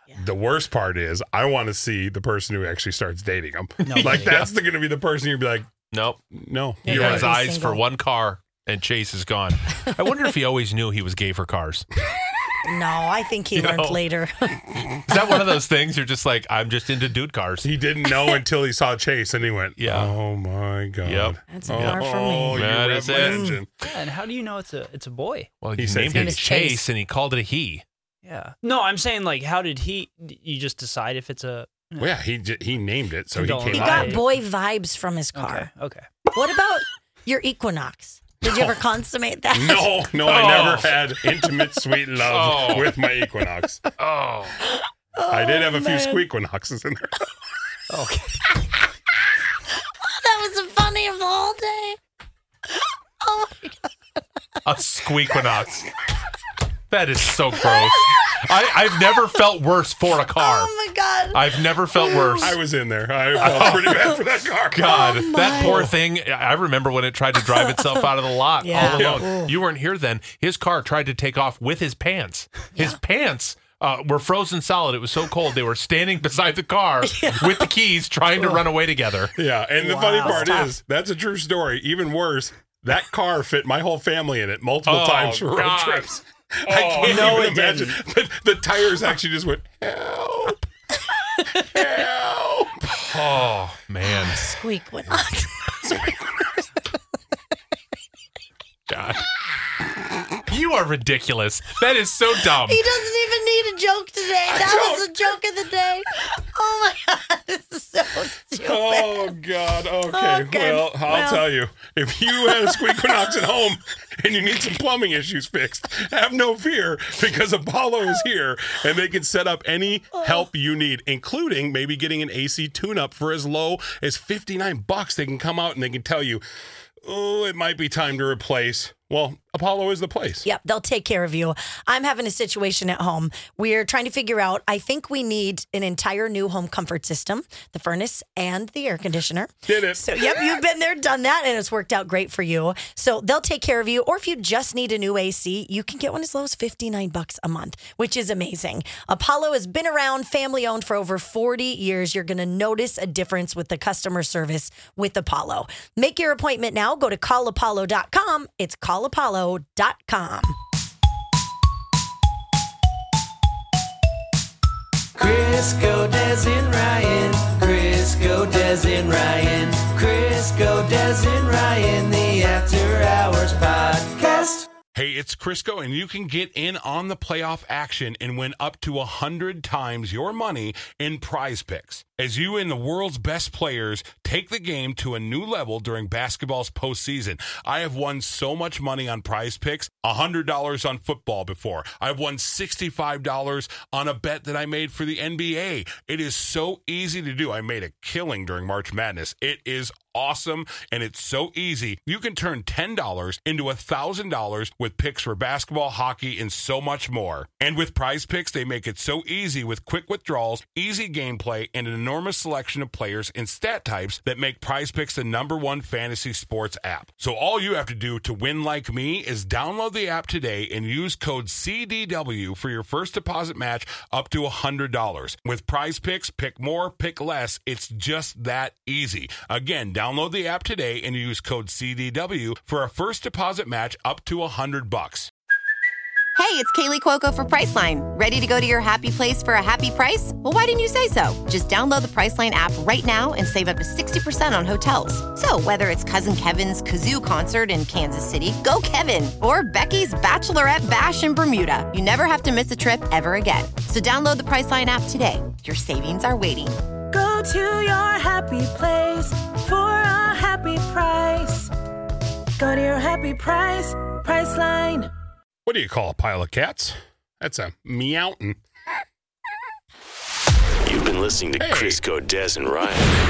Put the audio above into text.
the worst part is I want to see the person who actually starts dating him. No, like yeah. that's the, gonna be the person you'd be like, Nope, no, Yeah, he you're got yeah. right. his He's eyes single. for one car, and Chase is gone. I wonder if he always knew he was gay for cars. No, I think he You learned know. later. Is that one of those things you're just like, I'm just into dude cars? He didn't know until he saw Chase, and he went, Yeah. oh my god, Yep. That's oh, far from me. you That revved is my it. engine. Yeah, and how do you know it's a it's a boy? Well, He he, said named his him name is Chase, Chase. and he called it a he. Yeah. No, I'm saying like how did he? You just decide if it's a Well, yeah, he j- he named it, so he Condolence. came He Wow. out. got boy vibes from his okay. car. Okay. What about your Equinox? Did you ever consummate that? No, no, Oh. I never had intimate, sweet love Oh. with my Equinox. Oh, I did have a few Oh, man. Squeakquinoxes in there. Okay. That was the funny of the whole day. Oh, my God. a squeakinox. that is so gross. I, I've never felt worse for a car. Oh my God. I've never felt worse. I was in there. I felt pretty bad for that car. God, Oh my. that poor thing. I remember when it tried to drive itself out of the lot Yeah. all alone. You weren't here then. His car tried to take off with his pants. His pants uh, were frozen solid. It was so cold. They were standing beside the car with the keys trying to run away together. Yeah, and the funny Wow. part Tough. is that's a true story. Even worse, that car fit my whole family in it multiple Oh, times for road God. Oh, trips. I can't no, even it imagine. The, the tires actually just went help, help. Oh, man. Squeakwinox. God. You are ridiculous. That is so dumb. he doesn't even need a joke today. That was the joke of the day. Oh my God. This is so stupid. Oh God. Okay. Okay, Well, I'll well. tell you. If you have squeakwinox at home and you need some plumbing issues fixed, have no fear because Apollo is here and they can set up any help you need, including maybe getting an AC tune-up for as low as fifty-nine bucks. They can come out and they can tell you, oh, it might be time to replace. Well, Apollo is the place. Yep, they'll take care of you. I'm having a situation at home. We're trying to figure out, I think we need an entire new home comfort system the furnace and the air conditioner. Did it. So, yep, you've been there, done that, and it's worked out great for you. So, they'll take care of you. Or if you just need a new AC, you can get one as low as 59 bucks a month, which is amazing. Apollo has been around, family owned for over 40 years. You're going to notice a difference with the customer service with Apollo. Make your appointment now. Go to callapollo.com. It's callapollo.com. Crisco doesn't Ryan. Crisco doesn't Ryan. Crisco doesn't Ryan. The After Hours Podcast. Hey, it's Crisco, and you can get in on the playoff action and win up to 100 times your money in prize picks. As you and the world's best players take the game to a new level during basketball's postseason, I have won so much money on prize picks $100 on football before. I've won $65 on a bet that I made for the NBA. It is so easy to do. I made a killing during March Madness. It is awesome and it's so easy. You can turn $10 into $1,000 with picks for basketball, hockey, and so much more. And with prize picks, they make it so easy with quick withdrawals, easy gameplay, and an enormous selection of players and stat types that make prize picks the number one fantasy sports app. So all you have to do to win like me is download the app today and use code CDW for your first deposit match up to $100. With prize picks, pick more, pick less. It's just that easy. Again, download the app today and use code CDW for a first deposit match up to 100 bucks. Hey, it's Kaylee Cuoco for Priceline. Ready to go to your happy place for a happy price? Well, why didn't you say so? Just download the Priceline app right now and save up to 60% on hotels. So, whether it's Cousin Kevin's Kazoo concert in Kansas City, go Kevin, or Becky's Bachelorette Bash in Bermuda, you never have to miss a trip ever again. So, download the Priceline app today. Your savings are waiting. Go to your happy place for a happy price. Go to your happy price, price line. What do you call a pile of cats? That's a meowtin'. You've been listening to Hey. Crisco, Des, and Ryan.